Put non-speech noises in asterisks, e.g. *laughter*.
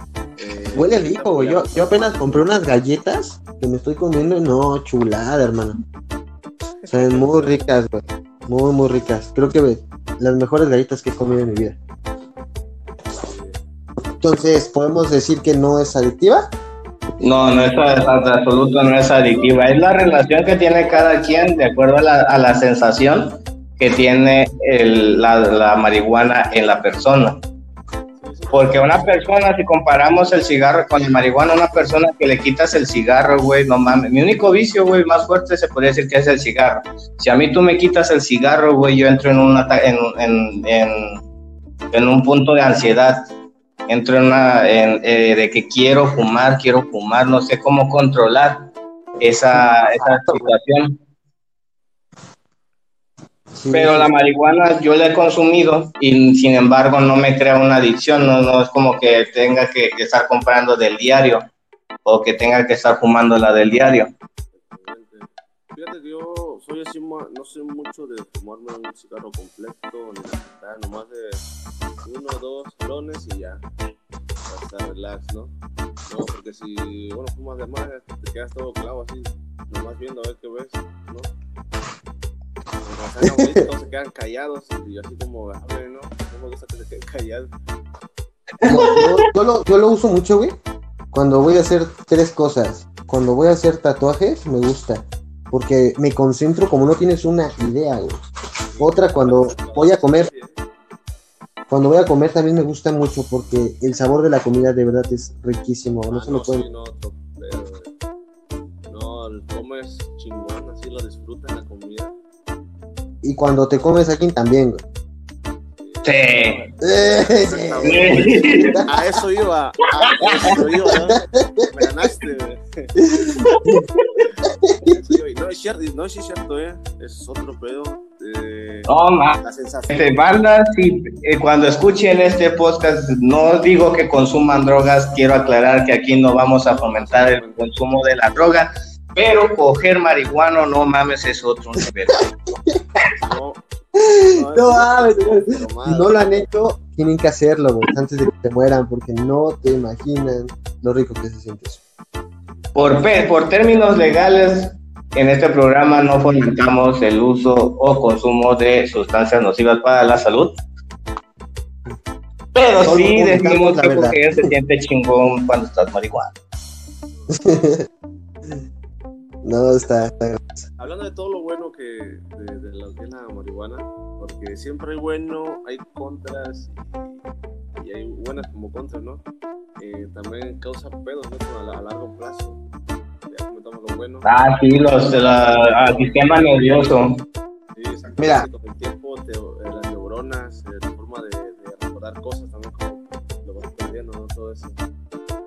Eh, Huele rico, güey. Yo, yo apenas compré unas galletas que me estoy comiendo. No, chulada, hermano. Son muy ricas, güey. Muy, muy ricas. Creo que las mejores galletas que he comido en mi vida. Entonces, ¿podemos decir que no es adictiva? No, no es absoluto, no es adictiva. Es la relación que tiene cada quien de acuerdo a la, a la sensación que tiene el- la, la marihuana en la persona. Porque una persona, si comparamos el cigarro con el marihuana, una persona que le quitas el cigarro, güey, no mames. Mi único vicio, güey, más fuerte se podría decir que es el cigarro. Si a mí tú me quitas el cigarro, güey, yo entro en, un ata- en, en, en, en un punto de ansiedad. Entro en una, en, eh, de que quiero fumar, quiero fumar, no sé cómo controlar esa, esa situación. Sí, Pero sí. la marihuana yo la he consumido y sin embargo no me crea una adicción, no, no es como que tenga que, que estar comprando del diario o que tenga que estar fumando la del diario. Fíjate que yo soy así, no sé mucho de fumarme un cigarro completo, ni nada, nomás de uno o dos clones y ya. Estar relax, ¿no? No, porque si uno fumas de más, te quedas todo clavo así, nomás viendo a ver qué ves, ¿no? Cuando están abuelitos, todos se quedan callados y así como, a ver, ¿no? No me gusta que se queden callados. Yo, yo- yo lo, yo lo uso mucho, güey. Cuando voy a hacer tres cosas. Cuando voy a hacer tatuajes, me gusta. Porque me concentro como no tienes una idea, güey. Otra, cuando voy a comer, cuando voy a comer también me gusta mucho porque el sabor de la comida de verdad es riquísimo. No Ah, se lo no, pueden. sí, no, güey. No, el comes chingón, así lo disfrutas la comida. Y cuando te comes a alguien también, güey. Sí. Exactamente. *laughs* A eso iba, a eso iba, ¿no? Me ganaste. No, es cierto, no, sí es cierto, ¿eh? Es otro pedo. Eh, No, ma- la sensación. este, banda, si eh, cuando escuchen este podcast, no digo que consuman drogas, quiero aclarar que aquí no vamos a fomentar el consumo de la droga, pero coger marihuana, no mames, es otro nivel. No, No güey. Si no lo han hecho, tienen que hacerlo, güey, antes de que se mueran, porque no te imaginan lo rico que se siente eso. Por, por términos legales, en este programa no fomentamos el uso o consumo de sustancias nocivas para la salud. Pero Solo sí decimos la que se siente chingón cuando estás marihuana. *laughs* No, está, está- Hablando de todo lo bueno que de, de la marihuana, porque siempre hay bueno, hay contras y, y hay buenas como contras, ¿no? Eh, también causa pedos, ¿no? A, la- a largo plazo. Ya comentamos lo bueno. Ah, sí, los la, ah, sistema nervioso. Sí, exactamente, Mira. Con el tiempo, te- eh, las neuronas, eh, tu forma de, de recordar cosas también como lo vas perdiendo, ¿no? Todo eso.